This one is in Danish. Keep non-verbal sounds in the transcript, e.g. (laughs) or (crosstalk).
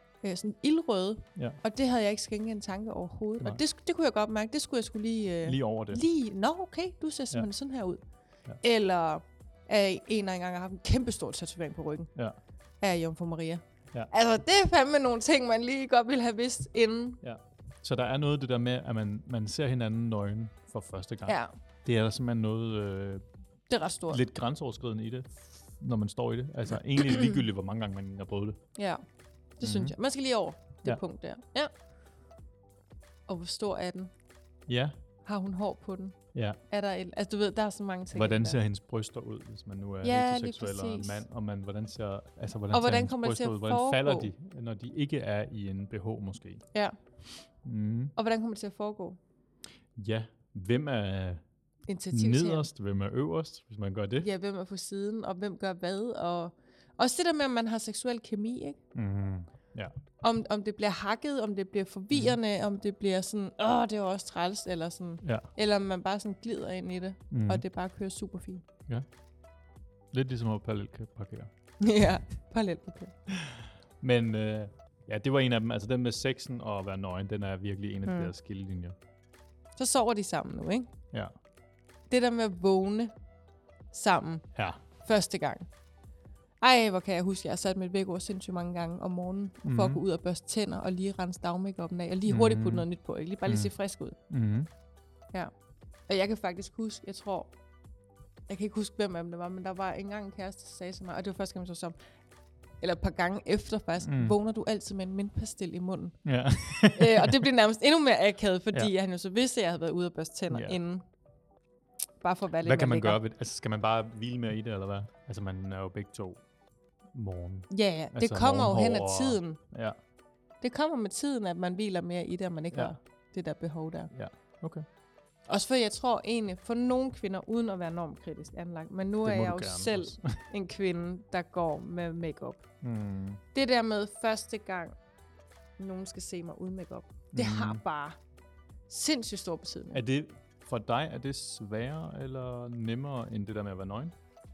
Øh, sådan ildrøde. Ja. Og det havde jeg ikke skænket en tanke overhovedet. Nej. Og det, sk- det kunne jeg godt mærke, det skulle jeg skulle lige... Øh, Lige over det. lige, nå okay, du ser simpelthen ja. sådan her ud. Ja. Eller er en, der engang har haft en kæmpe stor tatovering på ryggen Ja. af Jomfru Maria. Ja. Altså, det er fandme nogle ting, man lige godt ville have vidst inden. Ja. Så der er noget af det der med, at man, man ser hinanden nøgen for første gang. Ja, ja Det er der simpelthen noget øh, det er ret stort. lidt grænseoverskridende i det, når man står i det. Altså egentlig ligegyldigt, hvor mange gange man har prøvet det. Ja, det mm-hmm. synes jeg. Man skal lige over det Mhm. Ja. ja. punkt der. Ja. Og hvor stor er den? Ja, Har hun hår på den? ja. Er der et, altså, du ved, der er så mange ting. Hvordan der. ser hendes bryster ud, hvis man nu er Ja, lige heteroseksuel og en præcis. mand? Og man, hvordan ser, altså, hvordan Og ser hvordan hendes kommer det til bryster at ud? Hvordan falder foregå? de, når de ikke er i en BH måske? Ja. Mm. Og hvordan kommer det til at foregå? Ja, hvem er Initiativ nederst, hvem er øverst, hvis man gør det? Ja, hvem er på siden, og hvem gør hvad, og også det der med, om man har seksuel kemi, ikke? Mm. Ja. Om, om det bliver hakket, om det bliver forvirrende, mm. om det bliver sådan, åh, det er jo også træls, eller sådan. Mhm. ja. Eller om man bare sådan glider ind i det, Mm. mm. og det bare kører super fint. (laughs) Lidt ligesom at parallelt parkere. ja, parallelt med det. Men øh, ja, det var en af dem. Altså den med sexen og at være nøgen, den er virkelig en af mm. de Mm. der skillelinjer. Så sover de sammen nu, ikke? Ja. Det der med at vågne sammen Ja. første gang. Ej, hvor kan jeg huske, jeg har sat mit vækord sindssygt mange gange om morgenen, mm. for at Mhm. gå ud og børste tænder, og lige rense dagmakeupen af, og lige hurtigt Mhm. putte noget nyt på, ikke? Lige bare lige se frisk ud. Mm. Og jeg kan faktisk huske, jeg tror, jeg kan ikke huske, hvem af dem det var, men der var engang en kæreste, der sagde til mig, og det var første gang, jeg så sammen, eller et par gange efter faktisk, Mm. mm. vågner du altid med en mintpastil i munden. Ja. øh, og det blev nærmest endnu mere akavet, fordi ja. han jo så vidste, at jeg havde været ude og børste tænder Ja. yeah. inden. Bare for at være lidt hvad kan mere man lækker. gøre ved det? Altså skal man bare hvile mere i det, eller hvad? Altså man er jo begge to morgen. Ja, ja. Det Altså, kommer jo hen af morgenhår og- tiden. Ja. Det kommer med tiden, at man hviler mere i det, og man ikke Ja. ja. har det der behov der. Ja. Okay. Også for jeg tror egentlig, for nogle kvinder, uden at være normkritisk anlagt, men nu Det er må jeg du jo gerne selv også. (laughs) en kvinde, der går med makeup. Mm. det der med første gang, nogen skal se mig uden makeup, det Mhm. mm. har bare sindssygt stor betydning. Er det for dig, er det sværere eller nemmere end det der med at være nøgen? nej,